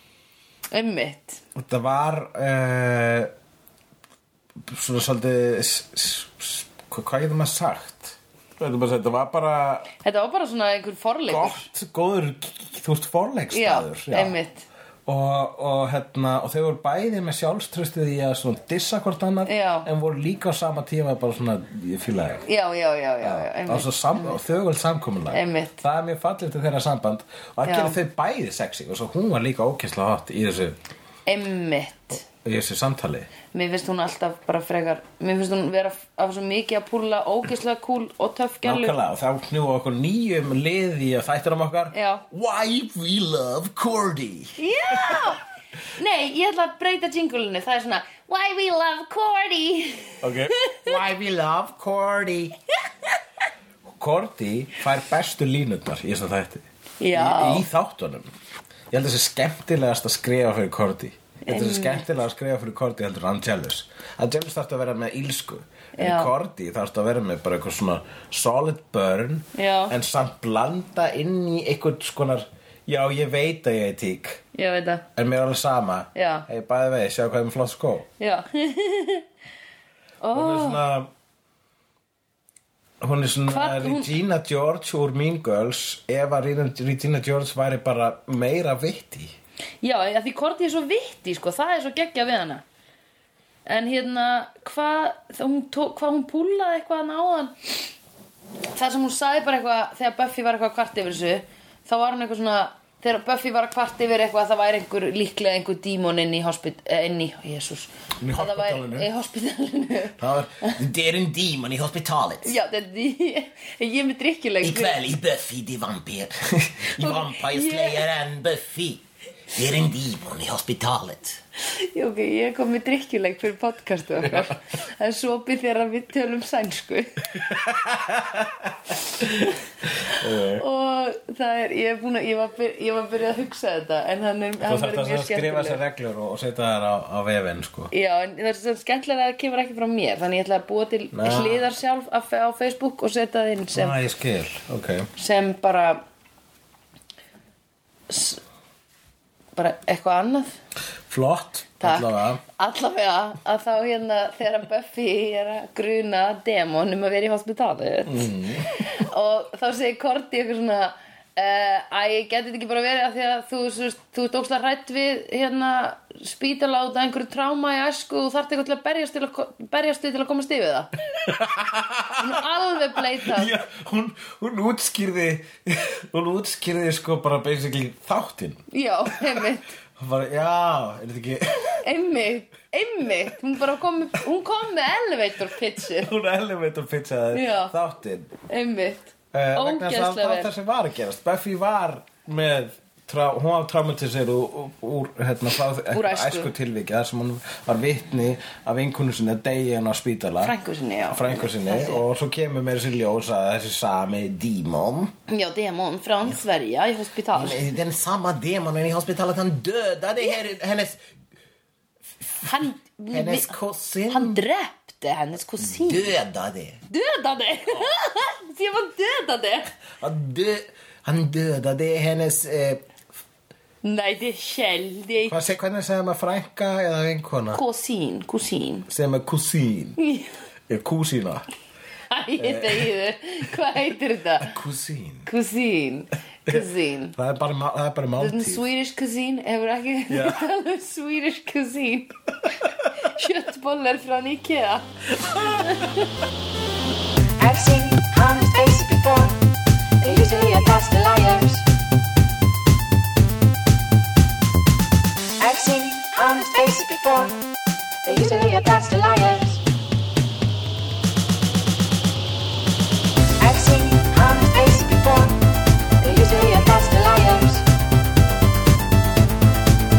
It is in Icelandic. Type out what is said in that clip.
einmitt þetta var, uh, svona svolítið, s- s- s- hvað, hvað getur maður sagt? Þetta var bara, þetta var bara Þetta var bara svona einhver forleikur gott, góður, þú veist, forleikstaður. Já, einmitt og, og, hérna, og þau voru bæði með sjálfströstið í að svona dissa hvort annað Já. en voru líka á sama tíma bara svona ég fíla þig Já, já, já, já, já Það var einmitt svo sam, þögul samkomulag Einmitt. það er mjög fallið til þeirra samband og það Já. gerir þau bæði sexy og svo hún var líka ókesslega hot í þessu, Einmitt í þessu samtali Mér finnst hún alltaf bara frekar Mér finnst hún vera af svo mikið að púla ógeðslega kúl og töff gælu nákvæmlega og þá knjúa okkur nýjum liði að þættunum okkar Já. Why we love Cordy Já! Nei, ég ætla að breyta jingulinu Það er svona Why we love Cordy okay. Why we love Cordy Cordy fær bestu línundar í þessum þætti Já. í, í þáttunum Ég held að þessi skemmtilegast að skrifa fyrir Cordy Ég held að þessi skemmtilegast að skrifa fyrir Cordy heldur en Angelus Angelus þarfst að vera með ílsku En Já. Cordy þarfst að vera með bara eitthvað svona solid burn Já. En samt blanda inn í eitthvað skonar Já, ég veit að ég er tík Ég veit það En mér er alveg sama Já. Hey, bæði vei, sjá hvað ég er með flott skó Já, hún er svona hún er svona Hvað- hún- Regina George úr Mean Girls ef að Regina- Regina George væri bara meira vitti já að því Korti er svo vitti sko, það er svo geggja við hana En hérna, hvað þá hún, tó- hvað hún púlaði eitthvað að náðan Það sem hún sagði bara eitthvað þegar Buffy var eitthvað kvart yfir þessu þá var hún eitthvað svona þegar Buffy var kvart yfir eitthvað að það væri einhver líklega einhver dímon inn í hospit eh, inn í, jésús Inn í hospitalinu. Í hospitalinu það var þetta er en díman í hospitalet Já, þetta ég er með drikkjuleg í Buffy the Vampire í Vampire Slayer en Buffy þetta er en díman í hospitalet Já, ok, ég kom með drikkjuleik fyrir podcastu okkar en svo byrð þér að við tölum sænsku og það er ég, er búin að, ég, var byrj, ég var byrjað að hugsa þetta en hann er, þú hann þarf verður það mjög að skrifa þessar skemmtileg reglur og, og setja þær á, á vefinn sko Já, en það er svo skemmtilega að það kemur ekki frá mér þannig ég ætla að búa til Nei. hliðar sjálf á fe- á Facebook og setja það inn sem, ah, ég skil, ok sem bara s, bara eitthvað annað flott, Takk. allavega Allavega að þá hérna þegar að Buffy er að gruna demon um að vera í hospitalet Mhm. og þá segir Korti eitthvað svona eh, Æ, uh, geti þetta ekki bara verið að því að þú, þú, þú ert ókslega hrætt við hérna spítala út af einhverju tráma í æsku og þarft eitthvað til að berjast, til að, ko- berjast við til að komast yfir það Hún er alveg bleitað Já, hún, hún útskýrði hún útskýrði sko bara basically þáttinn Já, einmitt, hún bara, já, er þetta ekki einmitt, einmitt Hún bara kom, með- hún kom með elevator pitchið hún elevator pitchaði Já. þáttinn Einmitt, Eh, vegna þess að ógeðslega það vel það sem var að gerast Buffy var með trá, hún var traumatisir úr, úr, hérna, frá, Úr æsku. æsku tilviki þar sem hún var vitni af vinkunu sinni að deyja hann á spítala Frænku sinni, já. frænku sinni og svo kemur mér þessi ljós að þessi sami dímon Já, demon från Sverige i hospital. den samma demonen i hospitalet han dödade her, hennes Han, Hennes kusin han dräpte hennes kusin. dödade. Dödade! Ser man dödade? Han, dö, han dödade hennes... Eh, Nej, det är Kjell. Det är hvað seg, hvernig segir maður frænka eða vinkona? kusin, kusin. Segir maður kusín. Eða kúsína. Nej, Eh. det är Vad heter det? Kusín. Kusin. Kusin. Það er bara, má- það er bara En máltíð. Swedish kusin, hefur ekki Ja. yeah. Swedish kusin Köttbollar från Ikea I've seen honest faces before. They usually are past the liars. I've seen honest faces before. They usually are past the liars. I've seen honest faces before. They usually are past the liars.